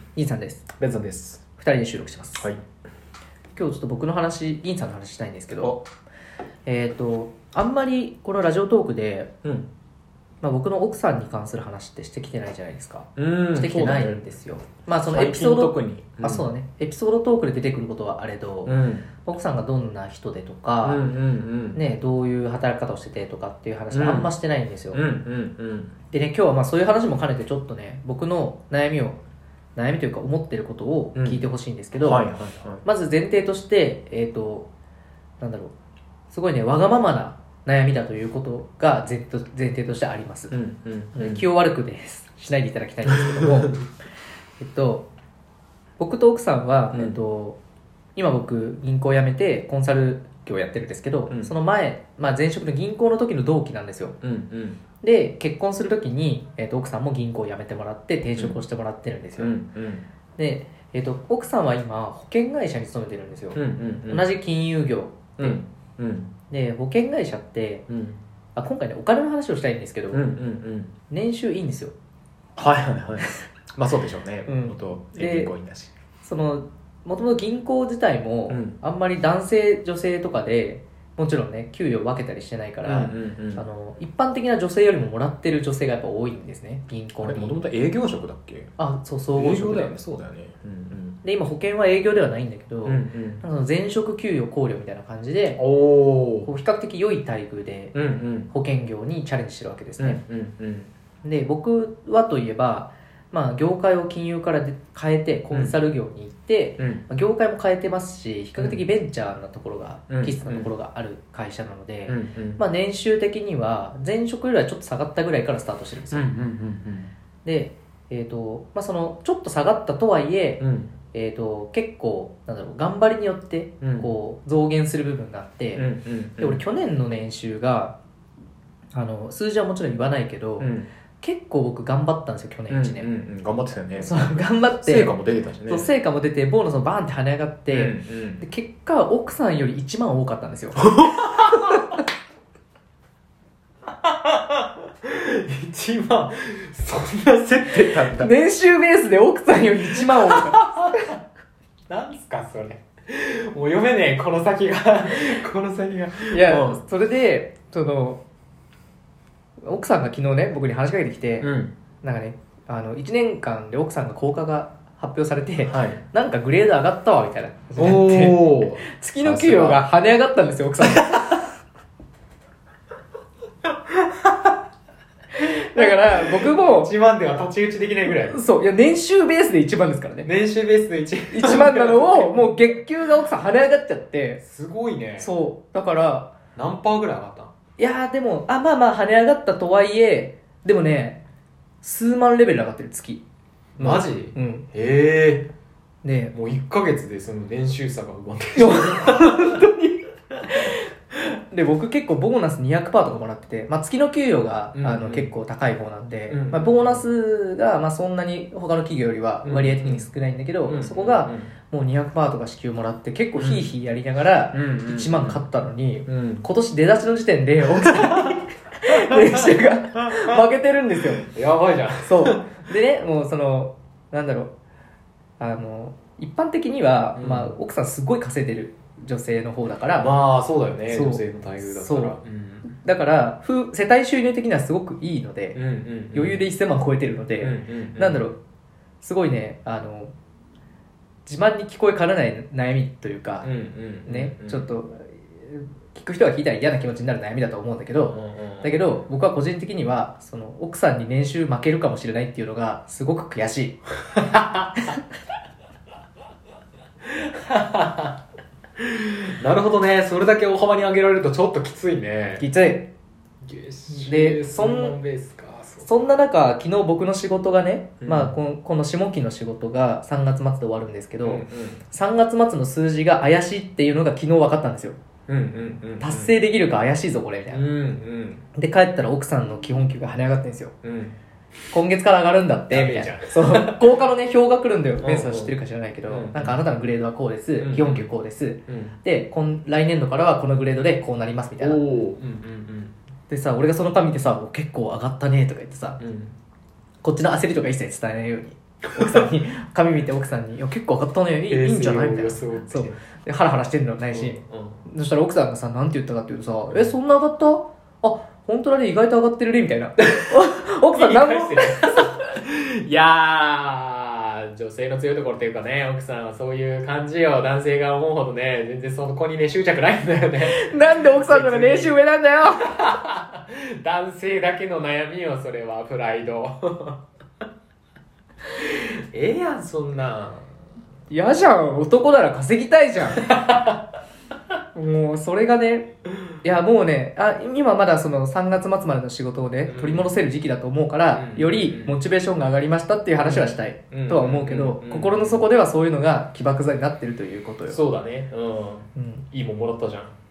銀さんですベンさんです。 2人で収録してます、はい。今日ちょっと僕の話銀さんの話したいんですけどお、えっ、とあんまりこのラジオトークで、うん。まあ、僕の奥さんに関する話ってしてきてないじゃないですか、うんしてきてないんですよ、まあそのエピソード特に。あそうだねエピソードトークで出てくることはあれど、うん。奥さんがどんな人でとうか、んうんうん。。ね、どういう働き方をしててとかっていう話うんあんましてないんですよ、うんうんでね今日はまあそういう話も兼ねてちょっとね僕の悩みを悩みというか思ってることを聞いてほしいんですけうん。ど、はいはいはまず前提としてえっ、となんだろうすごいねわがままな悩みだということが前提と前提としてありますい。、んう気を悪くですしないでいただきたいんですけど もえっと僕と奥さんは、うんえっと、今僕銀行辞めてコンサル業をやってるんですけど、うんその前、まあ、前職の銀行の時の同期なんですようんうんで結婚するときに、えー、と奥さんも銀行を辞めてもらって転職をしてもらってるんですうよ、んうんで、えー、と奥さんは今保険会社に勤めてるんですよ、うんうん同じ金融業うんうんで保険会社ってうんあ今回ねお金の話をしたいんですけど、うんうん年収いいんですよはいはい はいまあそうでしょうねうん元で銀行員だしそのもともと銀行自体も、うんあんまり男性女性とかでもちろんね給与分けたりしてないから、うんあの一般的な女性よりももらってる女性がやっぱ多いんですね銀行これもとにもと営業職だっけあそう総合営職業だでよねそうだよねうんで今保険は営業ではないんだけど、うんうんなんかその前職給与考慮みたいな感じで、おこおう比較的良い待遇でうんうん保険業にチャレンジしてるわけですうんね。うんで、僕はといえば、まあ、業界を金融からで変えてコンサル業に行って、うんまあ業界も変えてますし、比較的ベンチャーなところが、うんキスなところがある会社なので、うんうんまあ、年収的には前職よりはちょっと下がったぐらいからスタートしてるんですうんよ。で、えーとまあ、そのちょっと下がったとはいえうんうんうんえー、と結構なんだろう頑張りによってうんこう増減する部分があって、うんうんで俺去年の年収があの数字はもちろん言わないけど、うん結構僕頑張ったんですよ去年1年、うんうんうん頑張ってたよねそう頑張って成果も出てたしねそう成果も出てボーナスもバーンって跳ね上がって、うんうんで結果奥さんより1万多かったんですよ 一番そんな設定だっ た年収ベースで奥さんより1万多かっなんすかそれもう読めねえこの先が この先がたいや、うんそれでその奥さんが昨日ね僕に話しかけてきて、うんなんかねあの1年間で奥さんが効果が発表されてはいなんかグレード上がったわみたいなおお 月の給与が跳ね上がったんですよ、奥さん。だ から、僕も、 1万では太刀打ちできないぐらい そう、いや、年収ベースで一番ですからね。年収ベースで1一番なのを、もう月給が奥さん跳ね上がっちゃって、 すごいねそう。だから、何パーぐらい上がったのいやーでも、あ、まあまあ跳ね上がったとはいえ、でもね、数万レベル上がってる、月。マジうん。へえねもう1か月でその練習差が生まれて え。いや本当に。 で、僕結構ボーナス200%とかもらってて、まあ、月の給与が、うんうんあの結構高い方なんで、うんまあ、ボーナスが、まあ、そんなに他の企業よりは割合的に少ないんだけど、そこがもう200%とか支給もらって結構ヒーヒーやりながら1 1万買ったのに、うん今年出だしの時点で奥さんに年収 が負けてるんですよやばいじゃんそう。でね、もうその、なんだろう。あの、一般的には、うんまあ、奥さんすごい稼いでる女性の方だから、まあそうだよねそう女性の待遇だったそうらうんだから、夫世帯収入的にはすごくいいので、余裕で1000万超えてるので、なんだろろう、すごいね、あの、自慢に聞こえかねない悩みというか、ね、ちょっと、聞く人が聞いたら嫌な気持ちになる悩みだと思うんだけど、だけどど僕は個人的にはその奥さんに年収負けるかもしれないっていうのがすごく悔しいなるほどねそれだけ大幅に上げられるとちょっときついねきついでそんのベースかそうそんな中、昨日僕の仕事がね、うんまあこの、この下期の仕事が3月末で終わるんですけど、うん3月末の数字が怪しいっていうのが昨日分かったんですよ。うんうんうんうん達成できるか怪しいぞ、これ、みたいうんな。で、帰ったら奥さんの基本給が跳ね上がってんですよ。うんうん今月から上がるんだって、やみべたえいじゃな。ん そう、効果のね、表が来るんだよん。うんベンさん知ってるか知らないけど、うんなんかあなたのグレードはこうです、うん基本給こうです。うんで、今来年度からはこのグレードでこうなります、みたいな。おーうんうんでさ、俺がその間見てさ、お結構上がったね、とか言ってさ、うんうんこっちの焦りとか一切伝えないように奥さん に紙見て奥さんに「いや結構上がったねいいいいんじゃない?」みたいなそそううでハラハラしてるのないし、うんそしたら奥さんがさ、なんて言ったかっていうとさ、え、そんな上がったあ、本当だね、意外と上がってるね、みたい な。奥さん、なんも。 いやー、女性の強いところっていうかね、奥さんはそういう感じよ。男性が思うほどね、全然そこにね、執着ないんだよね。 なんで奥さんの方が練習上なんだよ男性だけの悩みよ、それは、プライド。 ええやん、そんなん。嫌じゃん、男なら稼ぎたいじゃん。もう、それがね、いや、もうね、あ、今まだその3月末までの仕事をね、取り戻せる時期だと思うから、うんよりモチベーションが上がりましたっていう話はしたいうんとは思うけどうん、心の底ではそういうのが起爆剤になってるということよ。そうだね。ううん。ん。いいもんもらったじゃん。い